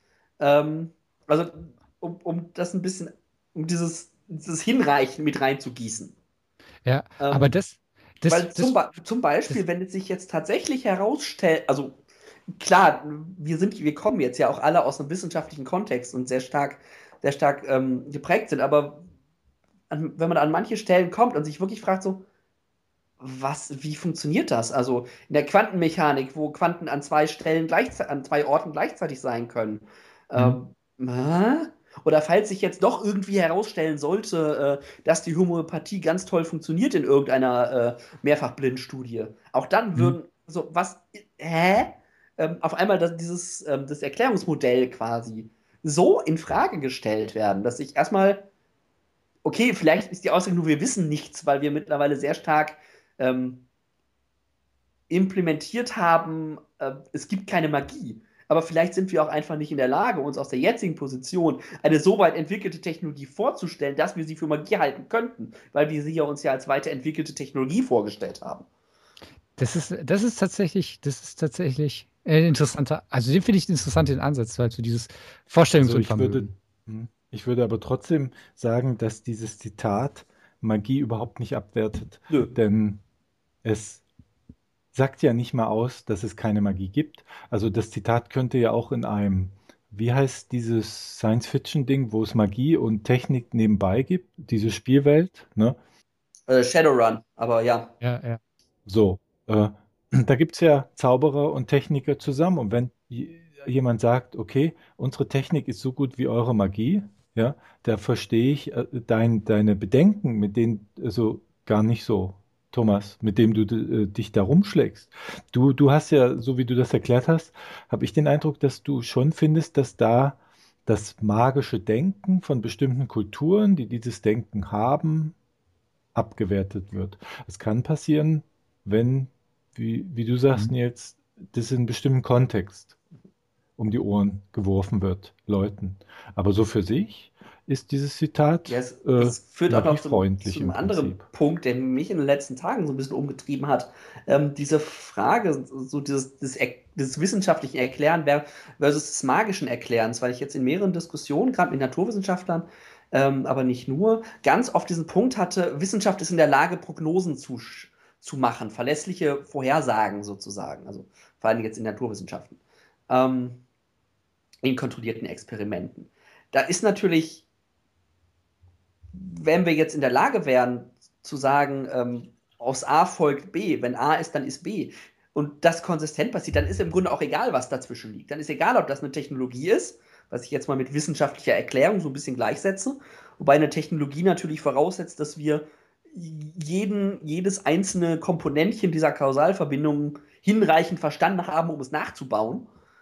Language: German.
Ähm, also, um, um das ein bisschen, um dieses, dieses Hinreichen mit reinzugießen. Ja, Ähm, aber das, das, Weil das zum, zum Beispiel, das- wenn es sich jetzt tatsächlich herausstellt, also klar, wir sind, wir kommen jetzt ja auch alle aus einem wissenschaftlichen Kontext und sehr stark, sehr stark ähm, geprägt sind, aber an, wenn man an manche Stellen kommt und sich wirklich fragt so, was, wie funktioniert das? Also in der Quantenmechanik, wo Quanten an zwei Stellen gleichzeitig, an zwei Orten gleichzeitig sein können. Ähm, hä? Oder falls sich jetzt doch irgendwie herausstellen sollte, äh, dass die Homöopathie ganz toll funktioniert in irgendeiner äh, Mehrfachblindstudie, auch dann Mhm. würden so was, hä? Ähm, auf einmal das, dieses ähm, das Erklärungsmodell quasi so in Frage gestellt werden, dass ich erstmal okay, vielleicht ist die Aussage nur, wir wissen nichts, weil wir mittlerweile sehr stark ähm, implementiert haben, äh, es gibt keine Magie. Aber vielleicht sind wir auch einfach nicht in der Lage, uns aus der jetzigen Position eine so weit entwickelte Technologie vorzustellen, dass wir sie für Magie halten könnten, weil wir sie ja uns ja als weiterentwickelte Technologie vorgestellt haben. Das ist, das ist tatsächlich, das ist tatsächlich ein interessanter, also den finde ich interessant, den Ansatz, weil so dieses Also ich Vorstellungsunvermögen. würde, hm, ich würde aber trotzdem sagen, dass dieses Zitat Magie überhaupt nicht abwertet. Nö. Denn es sagt ja nicht mal aus, dass es keine Magie gibt. Also das Zitat könnte ja auch in einem, wie heißt dieses Science-Fiction-Ding, wo es Magie und Technik nebenbei gibt, diese Spielwelt, ne? Äh, Shadowrun, aber ja. ja, ja. So, äh, da gibt es ja Zauberer und Techniker zusammen. Und wenn jemand sagt, okay, unsere Technik ist so gut wie eure Magie, ja, da verstehe ich äh, dein, deine Bedenken, mit denen, also gar nicht so, Thomas, mit dem du äh, dich da rumschlägst. Du, du hast ja, so wie du das erklärt hast, habe ich den Eindruck, dass du schon findest, dass da das magische Denken von bestimmten Kulturen, die dieses Denken haben, abgewertet wird. Es kann passieren, wenn, wie, wie du sagst, Mhm. Nils, das in einem bestimmten Kontext um die Ohren geworfen wird, Leuten. Aber so für sich ist dieses Zitat Ja, es, äh, es führt auch noch zu, einem anderen. Punkt, der mich in den letzten Tagen so ein bisschen umgetrieben hat. Ähm, diese Frage, so dieses, des, Er- des wissenschaftlichen Erklären ver- versus des magischen Erklärens, weil ich jetzt in mehreren Diskussionen, gerade mit Naturwissenschaftlern, ähm, aber nicht nur, ganz oft diesen Punkt hatte, Wissenschaft ist in der Lage, Prognosen zu, zu machen, verlässliche Vorhersagen sozusagen, also vor allem jetzt in Naturwissenschaften, ähm, in kontrollierten Experimenten. Da ist natürlich wenn wir jetzt in der Lage wären zu sagen, ähm, aus A folgt B, wenn A ist, dann ist B, und das konsistent passiert, dann ist im Grunde auch egal, was dazwischen liegt. Dann ist egal, ob das eine Technologie ist, was ich jetzt mal mit wissenschaftlicher Erklärung so ein bisschen gleichsetze, wobei eine Technologie natürlich voraussetzt, dass wir jeden, jedes einzelne Komponentchen dieser Kausalverbindung hinreichend verstanden haben, um es nachzubauen.